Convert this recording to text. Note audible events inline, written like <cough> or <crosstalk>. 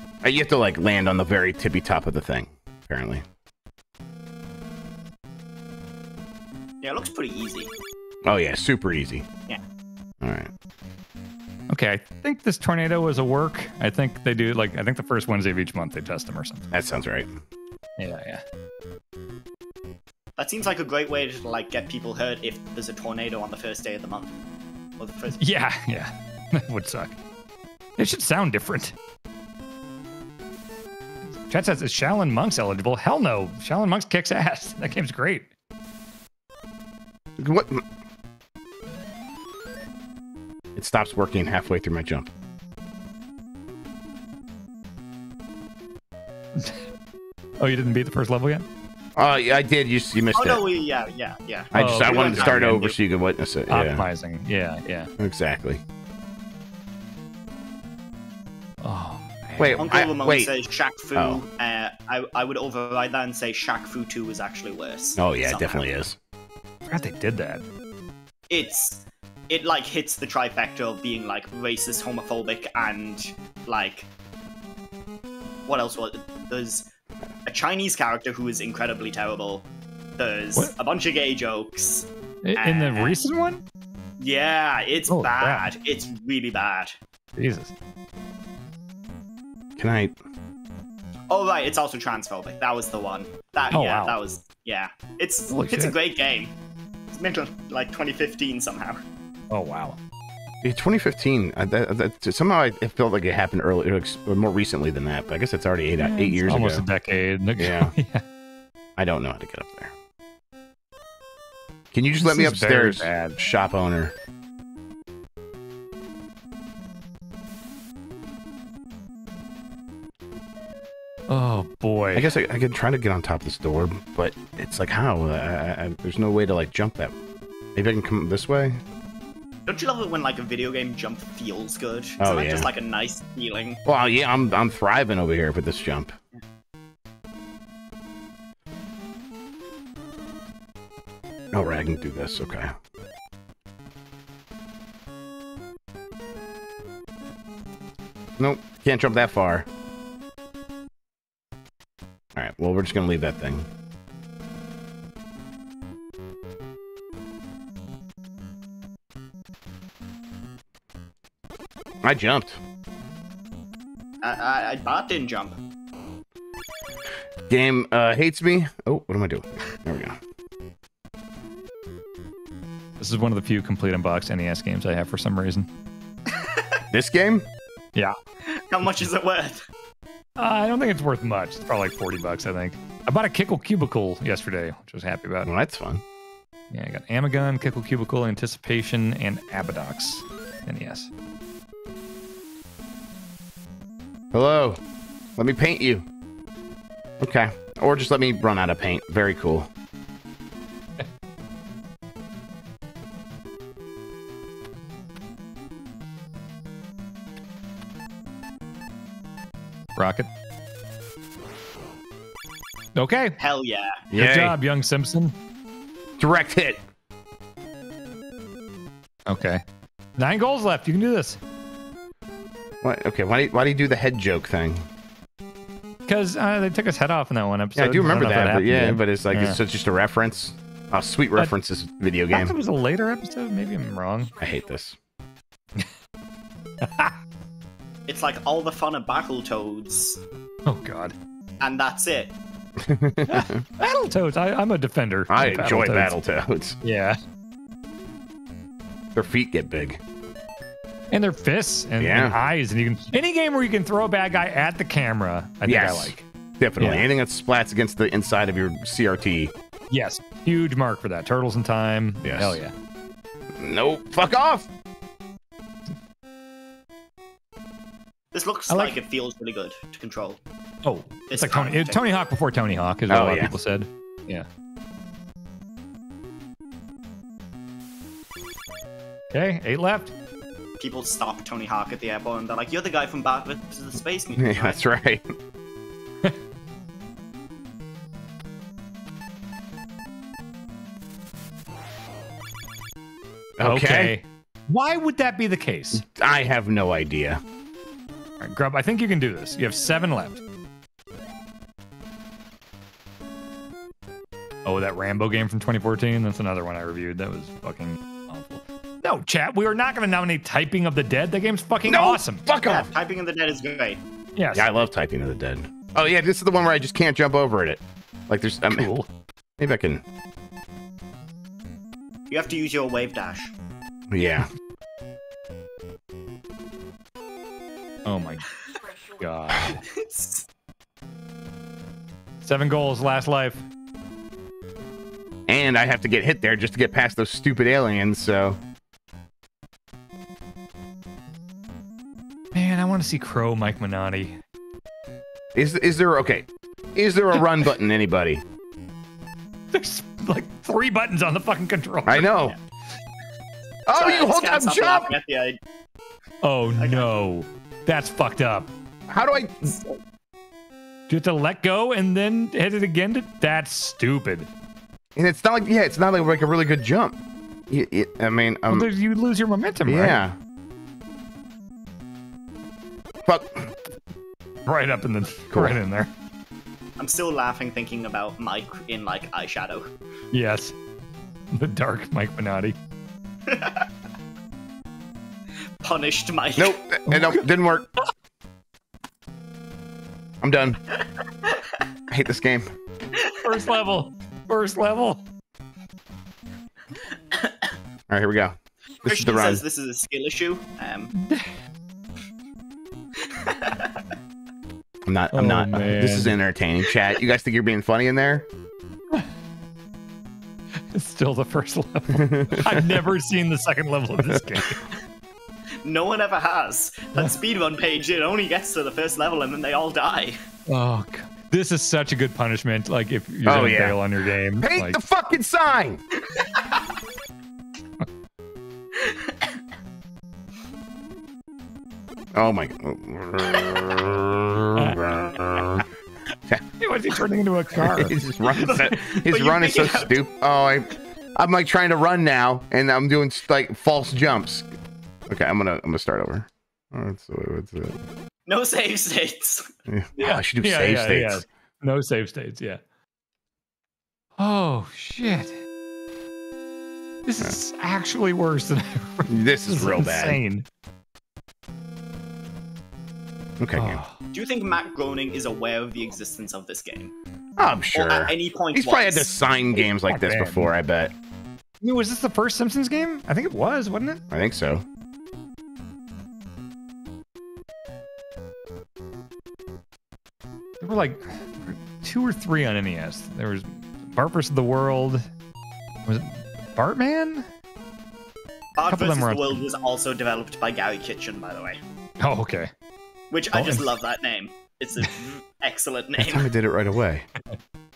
Uh, You have to like land on the very tippy top of the thing, apparently. Yeah, it looks pretty easy. Oh yeah, super easy. Yeah. All right. Okay, I think this tornado was a work. I think they do like I think the first Wednesday of each month they test them or something. That sounds right. Yeah, yeah. That seems like a great way to like get people hurt if there's a tornado on the first day of the month. Or the first Yeah, <laughs> yeah. That would suck. It should sound different. Chat says, is Shaolin Monks eligible? Hell no. Shaolin Monks kicks ass. <laughs> That game's great. What? It stops working halfway through my jump. <laughs> Oh, you didn't beat the first level yet? Oh, yeah, I did. You, you missed Oh it. no, we, yeah, yeah, yeah. I just Oh, I wanted to start over so you could witness it. Yeah, Optimizing. Yeah, yeah. exactly. Oh, man. Wait, Uncle I, Ramon wait. says Shaq Fu. Oh. Uh, I I would override that and say Shaq Fu 2 is actually worse. Oh yeah, it definitely is. I forgot they did that. It's it like hits the trifecta of being like racist, homophobic, and like what else was? There's a Chinese character who is incredibly terrible. There's What? a bunch of gay jokes. I- In the Uh, recent one? Yeah, it's Oh, bad. It's really bad. Jesus. Can I? Oh right, it's also transphobic. That was the one. That Oh, yeah, wow. that was yeah. It's Holy it's a great game. It's made in like 2015 somehow. Oh, wow. Yeah, 2015. I, that, that, somehow I, it felt like it happened earlier, like, more recently than that. But I guess it's already eight uh, eight It's years Almost ago. a decade. <laughs> Yeah. yeah. I don't know how to get up there. Can you just This let me upstairs, shop owner? Oh, boy. I guess I, I could try to get on top of this door, but it's like how? I, I, there's no way to like jump that. Maybe I can come this way. Don't you love it when like a video game jump feels good? Oh, that yeah. just like a nice feeling? Well, yeah, I'm I'm thriving over here with this jump. All right, I can do this. Okay. Nope, can't jump that far. All right, well, we're just gonna leave that thing. I jumped. I I, I Bart didn't jump. Game uh, hates me. Oh, what am I doing? There we go. This is one of the few complete unboxed NES games I have for some reason. <laughs> This game? Yeah. How much is it worth? Uh, I don't think it's worth much. It's probably like 40 bucks, I think. I bought a Kickle Cubicle yesterday, which I was happy about. Well, that's fun. Yeah, I got Amagon, Kickle Cubicle, Anticipation, and Abadox NES. Hello. Let me paint you. Okay. Or just let me run out of paint. Very cool. Rocket. Okay. Hell yeah. Good Yay. job, young Simpson. Direct hit. Okay. Nine goals left. You can do this. What? Okay. Why do you, why do you do the head joke thing? Because uh, they took his head off in that one episode. Yeah, I do remember know if that. but yeah, again. but it's like Yeah. it's just a reference. A sweet reference. This video I thought it was a later episode. Maybe I'm wrong. I hate this. <laughs> It's like all the fun of Battletoads, Oh, God. and that's it. <laughs> Battletoads. I, I'm a defender. I of enjoy Battletoads. Battletoads. Yeah. Their feet get big. And their fists and, Yeah. and eyes, and you can any game where you can throw a bad guy at the camera. I think Yes. I like. Definitely. Yeah. Anything that splats against the inside of your CRT. Yes, huge mark for that. Turtles in Time. Yes. Hell yeah. No, fuck off. This looks I like, like- it feels really good to control. Oh, it's like Tony, time, it's Tony Hawk before Tony Hawk is what Oh, a lot yeah. of people said. Yeah. Okay, eight left. People stop Tony Hawk at the airport and they're like, "You're the guy from Batman vs. the Space <laughs> Yeah, right?" that's right. <laughs> okay. Why would that be the case? I have no idea. All right, Grub, I think you can do this. You have seven left. Oh, that Rambo game from 2014. That's another one I reviewed. That was fucking awful. No, chat. We are not going to nominate Typing of the Dead. That game's fucking No, awesome. Fuck Yeah, off. Typing of the Dead is great. Yes. Yeah, I love Typing of the Dead. Oh yeah, this is the one where I just can't jump over it. Like there's um, cool. maybe I can. You have to use your wave dash. Yeah. Oh my <laughs> god. Seven goals, last life. And I have to get hit there just to get past those stupid aliens. So Man, I want to see Crow Mike Minotti. is is there okay? Is there a run button? Anybody? <laughs> There's like three buttons on the fucking controller. I know. Oh, Sorry, you hold can't down jump. laughing at the idea. Oh no. That's fucked up. How do I? Do you have to let go and then hit it again? To, that's stupid. And it's not like yeah, it's not like, like a really good jump. i mean, um, there's- you lose your momentum, right? yeah. Fuck. Right up in the Cool. right in there. I'm still laughing thinking about Mike in like eyeshadow. Yes. The dark Mike Minotti. Punished Mike. Nope. uh, nope. <laughs> Didn't work. I'm done. I hate this game. First level. First level. All right, here we go. This is the run. says this is a skill issue. Um, <laughs> I'm not. I'm Oh, not. This is entertaining. Chat. You guys think you're being funny in there? It's still the first level. I've <laughs> never seen the second level of this game. no one ever has. That speedrun page, it only gets to the first level and then they all die. Oh, God. this is such a good punishment. Like if you're Oh, gonna yeah. bail on your game. Paint like, the fucking sign. <laughs> oh my. why is <laughs> he turning into a car? He's just running. So, his run is so <laughs> think stupid. Oh, I, I'm like trying to run now, and I'm doing like false jumps. Okay, I'm gonna I'm gonna start over. Oh, it's, what's it? No save states. <laughs> Yeah. Oh, I should do Yeah, save yeah, states. yeah. No save states, yeah. Oh shit. This is actually worse than I This is real bad. Insane. Okay. Oh. Do you think Matt Groening is aware of the existence of this game? I'm Or sure. at any point He's probably had to sign games like this bad. before. I bet. I mean, was this the first Simpsons game? I think it was, wasn't it? I think so. There were like two or three on NES. There was Bart vs. the World. Was it Bartman? Bart of vs. the World was also developed by Gary Kitchen, by the way. Oh, okay. Which I just love that name. It's an <laughs> excellent I thought I did it right away.